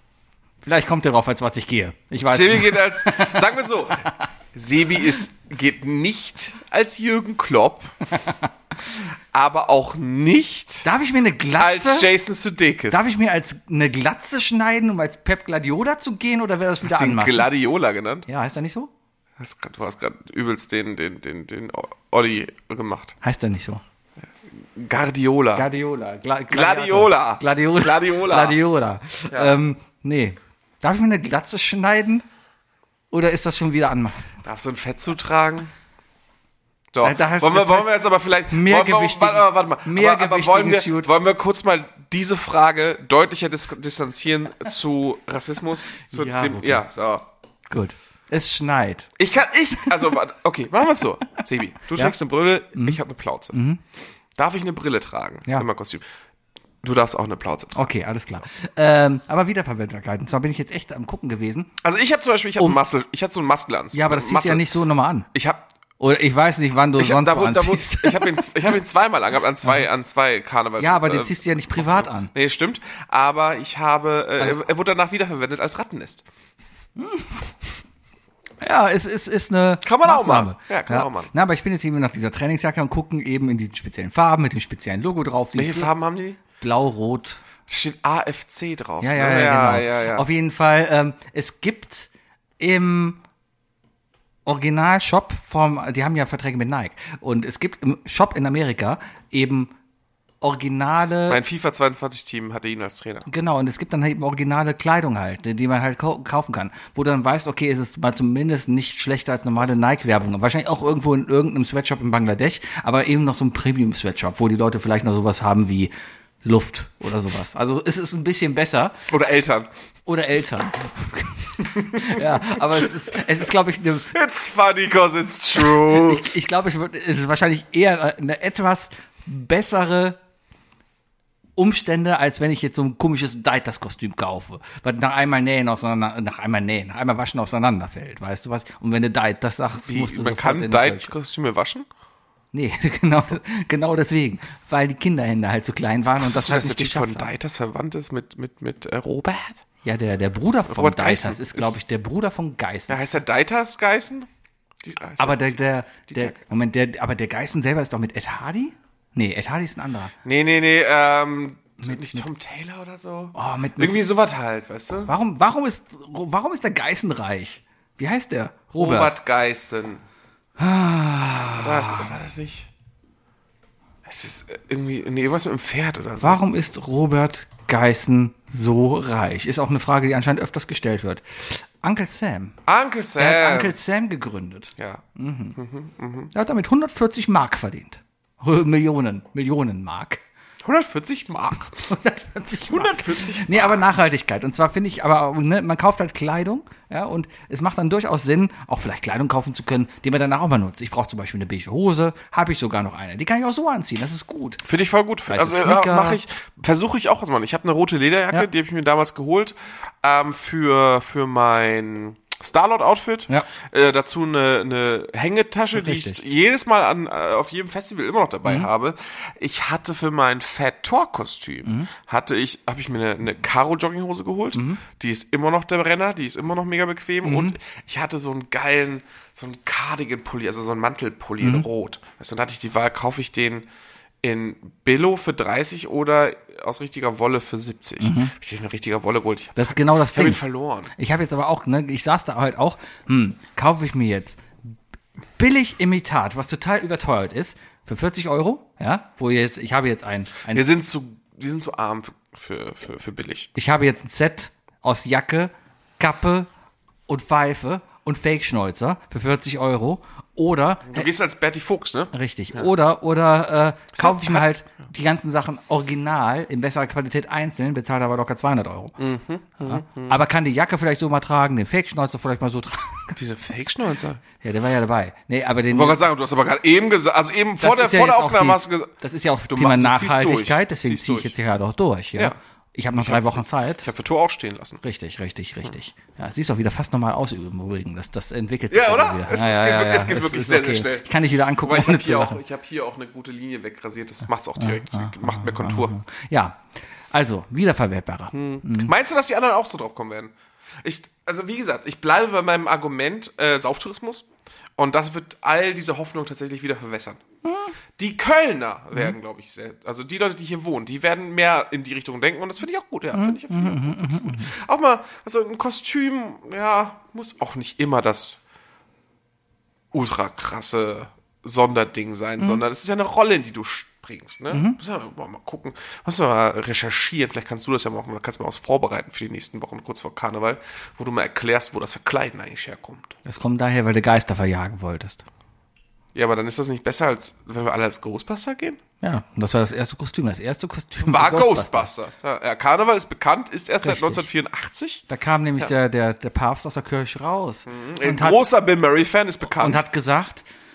Vielleicht kommt ihr drauf, als was ich gehe. Ich weiß. Silvi geht als, sagen wir so, Sebi ist, geht nicht als Jürgen Klopp, aber auch nicht Darf ich mir eine Glatze? als Jason Sudeikis. Darf ich mir als eine Glatze schneiden, um als Pep Gladiola zu gehen oder wäre das wieder Hast du ihn anmachen? Gladiola genannt? Ja, heißt er nicht so? Hast grad- Du hast gerade übelst den, den, den, den Olli gemacht. Heißt er nicht so? Guardiola. Gladiola. Gla Gladiola. Gladiola. Gladiola. Gladiola. Ähm, nee. Darf ich mir eine Glatze schneiden? Oder ist das schon wieder anmachen? Darfst du ein Fettsuit tragen? Doch. Äh, da heißt- wollen, wir, das wollen heißt, wir jetzt aber vielleicht. mehr wollen, wir- gewichtigen- Warte, warte mal. mehr aber, aber gewichtigen wollen, wir, Suit. wollen wir kurz mal diese Frage deutlicher dis distanzieren zu Rassismus? Zu Ja, dem, Rupi. ja so. Gut. Es schneit. Ich kann, ich, also, warte, okay, machen wir es so. Sebi, du trägst eine Brille, ich habe eine Plauze. Darf ich eine Brille tragen? Mhm. Ja. In meinem Kostüm. Du darfst auch eine Plauze tragen. Okay, alles klar. Ähm, aber Wiederverwendbarkeit. Und zwar bin ich jetzt echt am Gucken gewesen. Also ich habe zum Beispiel, ich habe Muscle, ich hatte so einen Muskelanzug. Um- Ja, aber das ziehst Äh, du Muscle- ja nicht so nochmal an. Ich habe Oder ich weiß nicht, wann du ich hab, sonst da, wo wo- da, wo- anziehst. ich habe ihn, z- ich hab ihn zweimal angehabt, an zwei, an zwei Karnevals. ja, aber den äh, ziehst du ja nicht privat an. Nee, stimmt. Aber ich habe, äh, er- er wurde danach wiederverwendet als Rattennest. Ja, es ist, ist eine. Kann man auch Maßnahme. machen. Ja, kann man auch machen. Na, aber ich bin jetzt eben nach dieser Trainingsjacke und gucken eben in diesen speziellen Farben mit dem speziellen Logo drauf. Die Welche ist Farben haben die? Blau, Rot. Da steht AFC drauf. Ja, ne? ja, ja, ja, genau. ja, ja. Auf jeden Fall, ähm, es gibt im Originalshop vom, die haben ja Verträge mit Nike. Und es gibt im Shop in Amerika eben originale. Mein FIFA 22 Team hatte ihn als Trainer. Genau, und es gibt dann halt eben originale Kleidung halt, die- die man halt kau- kaufen kann. Wo du dann weißt, okay, es ist mal zumindest nicht schlechter als normale Nike-Werbung. Und Wahrscheinlich auch irgendwo in irgendeinem Sweatshop in Bangladesch, aber eben noch so ein Premium-Sweatshop, wo die Leute vielleicht noch sowas haben wie Luft oder sowas. Also es ist ein bisschen besser. Oder Eltern. Oder Eltern. ja, aber es ist, es ist glaube ich, eine It's funny cause it's true. ich, ich glaube, es wird- es ist wahrscheinlich eher eine etwas bessere Umstände, als wenn ich jetzt so ein komisches Deiters-Kostüm kaufe, was nach einmal nähen auseinander, nach einmal nähen, nach einmal waschen auseinanderfällt, weißt du was? Und wenn du Deiters sagst, Die, musst du man sofort kann in- Deit-Kostüme waschen? Nee, genau, genau deswegen, weil die Kinderhände halt so klein waren und Wusstest das du, halt dass nicht der Typ von geschafft haben. Deiters verwandt ist mit, mit, mit äh, Robert? Ja, der, der Bruder von Robert Deiters Geißen ist, ist- glaube ich, der Bruder von Geißen. Da heißt er Deiters Geißen? Die- ah, ist aber ja- der, der, der, Tag- Moment, der, aber der Geißen selber ist doch mit Ed Hardy? Nee, Ed Hardy ist ein anderer. Nee, nee, nee, ähm, nicht Tom Taylor oder so? Oh, mit, mit Irgendwie sowas halt, weißt du? Warum, warum, ist, warum ist der Geißenreich? Wie heißt der? Robert. Robert Geißen. Ah. Was war das? War das nicht? Es ist äh, irgendwie, nee, was mit dem Pferd oder so. Warum ist Robert Geißen so reich? Ist auch eine Frage, die anscheinend öfters gestellt wird. Uncle Sam. Uncle Sam. Er hat Uncle Sam gegründet. ja. Er hat damit 140 Mark verdient. Rö- Millionen, Millionen Mark. 140 Mark. 140 Mark. 140 Nee, aber Nachhaltigkeit. Und zwar finde ich, aber ne, man kauft halt Kleidung, ja, und es macht dann durchaus Sinn, auch vielleicht Kleidung kaufen zu können, die man danach auch mal nutzt. Ich brauche zum Beispiel eine beige Hose, habe ich sogar noch eine. Die kann ich auch so anziehen, das ist gut. Finde ich voll gut. Also äh, Sneaker. mache ich, versuche ich auch mal. Ich habe eine rote Lederjacke, Ja. die habe ich mir damals geholt ähm, für für mein Starlord Outfit. Ja. Äh, dazu eine, eine Hängetasche, Richtig. Mhm. die ich jedes Mal an äh, auf jedem Festival immer noch dabei habe. Ich hatte für mein Fat Tor Kostüm Mhm. hatte ich habe ich mir eine, eine Karo Jogginghose geholt. Die ist immer noch der Brenner, die ist immer noch mega bequem Mhm. und ich hatte so einen geilen so einen Cardigan Pulli, also so einen Mantelpulli Mhm. in rot. Also dann hatte ich die Wahl, kaufe ich den in Billo für 30 oder aus richtiger Wolle für 70. Hab Ich habe mir richtiger Wolle geholt. Ich habe Das ist genau das hab ihn Mhm. Ding. verloren. Ich habe jetzt aber auch, ne, ich saß da halt auch, hm, kaufe ich mir jetzt billig Imitat, was total überteuert ist, für 40 Euro, ja, wo jetzt, ich habe jetzt ein, Wir ein sind zu, wir sind zu arm für, für, für billig. ich habe jetzt ein Set aus Jacke, Kappe und Pfeife und Fake-Schnäuzer für 40 Euro oder, Du gehst als Bertie Fuchs, ne? richtig, oder, oder, äh, kaufe ich mir hat- halt die ganzen Sachen original in besserer Qualität einzeln, bezahlt aber locker 200 Euro. Mhm, ja? Aber kann die Jacke vielleicht so mal tragen, den Fake-Schnäuzer vielleicht mal so tragen. Diese Fake-Schnäuzer. Ja, der war ja dabei. Nee, also den. Ich wollte gerade sagen, du hast aber gerade eben gesagt, also eben vor der, ist ja vor der jetzt auch Aufnahme die- hast du gesagt. Das ist ja auch Du Thema machst- du ziehst durch. Nachhaltigkeit, deswegen Ziehst ziehe ich durch. jetzt hier gerade auch durch. Ja. Ja. Ich habe noch drei Wochen Zeit. Ich habe für Tor auch stehen lassen. Richtig, richtig, Hm. richtig. Ja, es siehst doch wieder fast normal aus im Übrigen. Das, das entwickelt Ja, dann oder? Wieder. Es- es geht wirklich- es geht wirklich sehr, sehr schnell. Ich kann dich wieder angucken, Aber ich habe ohne zu hier, auch- lachen. ich hab hier auch eine gute Linie wegrasiert. Das macht's auch direkt. Macht mehr Kontur. Ja, also, wiederverwertbarer. Hm. Meinst du, dass die anderen auch so drauf kommen werden? Ich, also wie gesagt, ich bleibe bei meinem Argument äh, Sauftourismus und das wird all diese Hoffnung tatsächlich wieder verwässern. Die Kölner werden, glaube ich, sehr, also die Leute, die hier wohnen, die werden mehr in die Richtung denken und das finde ich auch gut, ja, finde ich, finde ich auch gut, finde ich gut. Auch mal, also ein Kostüm, ja, muss auch nicht immer das ultra krasse Sonderding sein, Mhm. sondern es ist ja eine Rolle, in die du springst, ne? Muss ja mal mal gucken, musst du mal recherchieren, vielleicht kannst du das ja machen oder kannst mal was vorbereiten für die nächsten Wochen kurz vor Karneval, wo du mal erklärst, wo das Verkleiden eigentlich herkommt. Das kommt daher, weil du Geister verjagen wolltest. Ja, aber dann ist das nicht besser, als wenn wir alle als Ghostbuster gehen? Ja, und das war das erste Kostüm. Das erste Kostüm War Ghostbuster. Ghostbusters. Ja, ja, Karneval ist bekannt, ist erst Richtig. seit 1984. Da kam nämlich der, der, der Papst aus der Kirche raus Ein und, hat, großer Bill Murray-Fan ist bekannt. und hat gesagt,